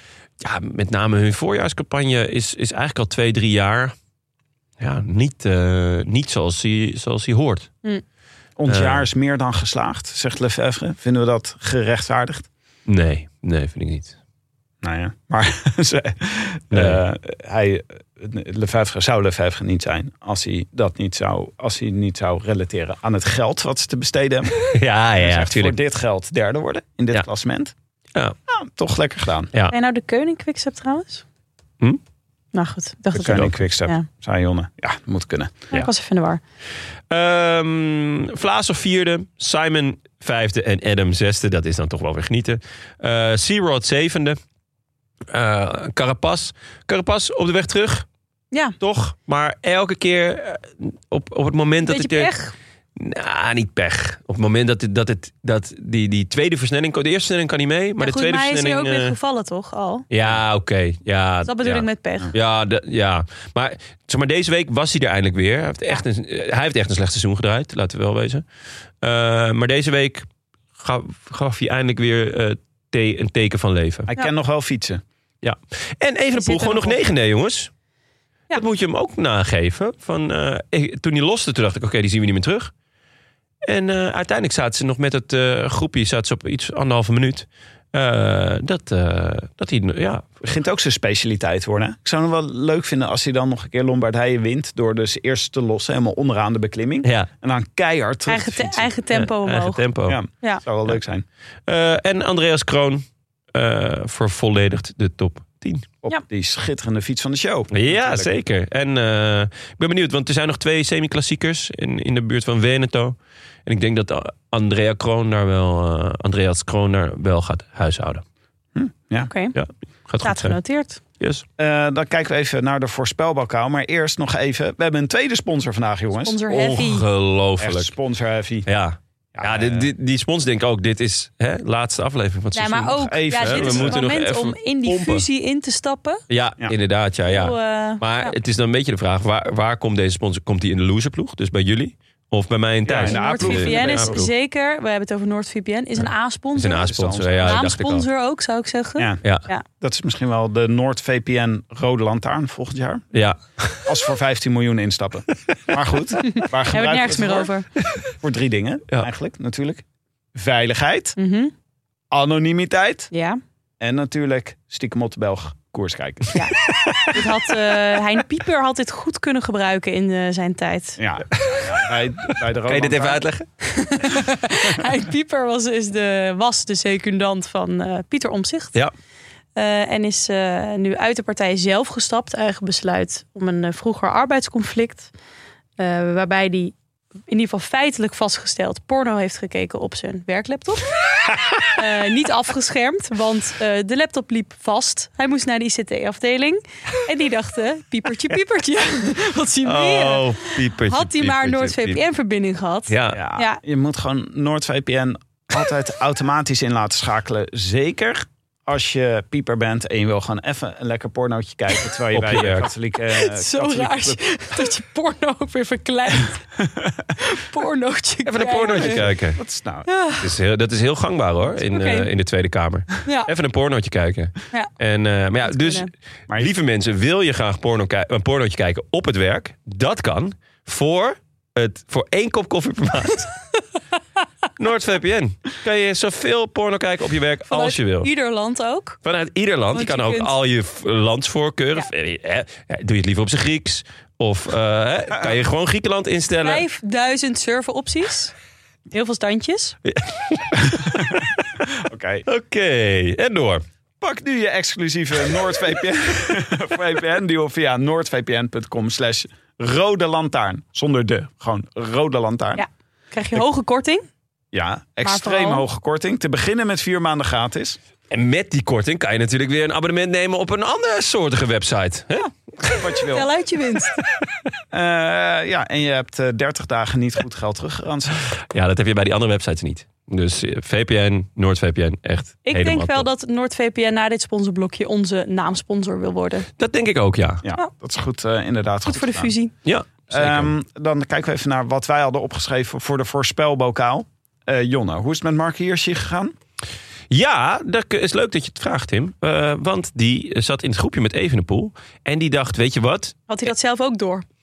ja, met name hun voorjaarscampagne is, is eigenlijk al twee, drie jaar... Ja, niet, eh, niet zoals hij zoals hij hoort. Ons Eh. jaar is meer dan geslaagd, zegt Lefevre. Vinden we dat gerechtvaardigd? Nee, nee, vind ik niet. Nou ja, maar ze- Nee. eh, hij, Lefevre zou Lefevre niet zijn als hij dat niet zou, als hij niet zou relateren aan het geld wat ze te besteden hebben. Ah Ja, Hij ja, zegt, voor natuurlijk. dit geld derde worden in dit Ja. klassement. Ja. Nou, toch lekker gedaan. Ben je nou de koning quickstep trouwens? Hm? Nou goed, ik dacht De dat ik koning Quickstep, Ja. zei Jonne. Ja, dat moet kunnen. Ja, ik was even in de war. Ehm Vlaas of vierde, Simon vijfde en Adam zesde. Dat is dan toch wel weer genieten. Eh Searod zevende. Eh Carapaz. Carapaz op de weg terug, Ja, toch? Maar elke keer eh, op, op het eh, moment dat beetje ik... er- pech. Nou, niet pech. Op het moment dat, het- dat, het, dat die, die tweede versnelling... De eerste versnelling kan niet mee, maar Maar, de goed, tweede maar hij is nu ook versnelling... weer eh, gevallen toch al? ja, oké. Ja, Dat bedoel ja. ik met pech. Ja, de- ja. Maar, zeg maar deze week was hij er eindelijk weer. Hij heeft echt een, eh, hij heeft echt een slecht seizoen gedraaid, laten we wel wezen. Eh, maar deze week gaf, gaf hij eindelijk weer eh, te- een teken van leven. Hij Ja. kan nog wel fietsen. Ja. En Evenepoel zit gewoon er nog nog op. 9 nee, jongens. Ja. Dat moet je hem ook nageven. Van, eh, ik- toen hij loste, toen dacht ik, oké, die zien we niet meer terug. En eh, uiteindelijk zaten ze nog met het eh, groepje zaten ze op iets anderhalve minuut. Eh, dat, eh, dat hij, ja, Begint ook zijn specialiteit worden. hè? Ik zou hem wel leuk vinden als hij dan nog een keer Lombard Heijen wint. Door dus eerst te lossen, helemaal onderaan de beklimming. ja En dan keihard terug Eigen, te te- fietsen. eigen tempo eh, omhoog. eigen tempo. Ja, Ja. zou wel leuk zijn. Eh, en Andreas Kroon eh vervolledigt de top 10. Op Ja. die schitterende fiets van de show. Ja, Natuurlijk. zeker. En eh, ik ben benieuwd, want er zijn nog twee semi-klassiekers in, in de buurt van Veneto. En ik denk dat eh, Andrea Kroon daar wel, eh, Andreas Kroon daar wel gaat huishouden. Hm, Oké, Gaat goed staat zijn. genoteerd. Yes. Eh, dan kijken we even naar de voorspelbalkou. Maar eerst nog even. We hebben een tweede sponsor vandaag, jongens. Sponsor heavy. Echt Ongelooflijk. sponsor heavy. Ja, ja eh, die, die, die spons denken ook, dit is hè, laatste aflevering van het Ja, seizoen. maar ook, even, ja, hè? dit We is het moeten nog moment even om in die pompen. fusie in te stappen. Ja, Ja. inderdaad. Ja, ja. Heel, eh, Maar ja. het is dan een beetje de vraag, waar, waar komt deze sponsor? Komt die in de loserploeg, dus bij jullie? Of bij mij in thuis? in de A-ploeg. NoordVPN is A-ploeg. zeker, we hebben het over NoordVPN, is een is A-sponsor. een A-sponsor, ja, dat dacht ik al. Naamsponsor ook, zou ik zeggen. Ja, Ja, dat is misschien wel de Noord-VPN Rode Lantaarn volgend jaar. ja. Als we voor 15 miljoen instappen. Maar goed, waar Daar gebruiken we hebben we het nergens het meer voor? over. Voor drie dingen Ja. eigenlijk, natuurlijk. Veiligheid, Mhm. anonimiteit Ja, en natuurlijk stiekem op de Belg koers kijken. dit had, eh, Hein Pieper had dit goed kunnen gebruiken in eh, zijn tijd. Ja, ja, bij, bij de Rode Kan nou? je dit even Lantaarn. uitleggen? Hein Pieper was, is de, was de secundant van eh, Pieter Omzicht. Ja. en is eh, nu uit de partij zelf gestapt. Eigen besluit om een eh, vroeger arbeidsconflict. eh, waarbij die in ieder geval feitelijk vastgesteld porno heeft gekeken op zijn werklaptop. Eh, niet afgeschermd, want eh, de laptop liep vast. Hij moest naar de ICT-afdeling. En die dachten, piepertje, piepertje. Wat zien we hier? Oh, piepertje. Had hij maar piepertje, piepertje. Noord-VPN-verbinding gehad. Ja, Ja, Ja. je moet gewoon NoordVPN altijd automatisch in laten schakelen. Zeker als je pieper bent en je wil gewoon even een lekker pornootje kijken. Terwijl je Op bij je je werk. katholieke... eh, Zo katholieke raar club- dat je porno ook weer verkleint. Pornootje even een kijken. pornootje kijken. Wat is nou... Dat is heel, dat is heel gangbaar hoor, in, Oké. eh, in de Tweede Kamer. Ja. Even een pornootje kijken. Ja. En, eh, maar ja, Dat dus kunnen. Maar je- lieve mensen, wil je graag porno ki- een pornootje kijken op het werk? Dat kan voor, het, voor één kop koffie per maand. NoordVPN. Kan je zoveel porno kijken op je werk Vanuit als je wil. Ieder land ook. Vanuit ieder land. Je Want kan je ook kunt- al je v- landsvoorkeuren. eh, eh, Doe je het liever op zijn Grieks? Of eh, hè, kan je gewoon Griekenland instellen? 5000 serveropties. Heel veel standjes. Oké. Oké, en door. Pak nu je exclusieve NoordVPN VPN deal via noordvpn.com slash rode lantaarn. Zonder de, gewoon rode lantaarn. Ja, Ja. Krijg je hoge korting. extreem vooral- hoge korting. Te beginnen met vier maanden gratis. En met die korting kan je natuurlijk weer een abonnement nemen op een andere soortige website. Hè? Wat je wil. Tel uit je winst. Eh, ja, en je hebt eh, 30 dagen niet goed geld teruggeranst. Oh. Ja, dat heb je bij die andere websites niet. Dus eh, VPN, NoordVPN, echt Ik helemaal denk wel top. dat NoordVPN na dit sponsorblokje onze naamsponsor wil worden. Dat denk ik ook, ja. Ja, dat is goed, eh, inderdaad. Goed voor de gedaan. fusie. Ja, zeker. Ehm, dan kijken we even naar wat wij hadden opgeschreven voor de voorspelbokaal. Eh Jonne, hoe is het met Mark Hirschi gegaan? Ja, dat is leuk dat je het vraagt, Tim. Eh, want die zat in het groepje met Evenepoel. En die dacht, weet je wat? Had hij dat zelf ook door?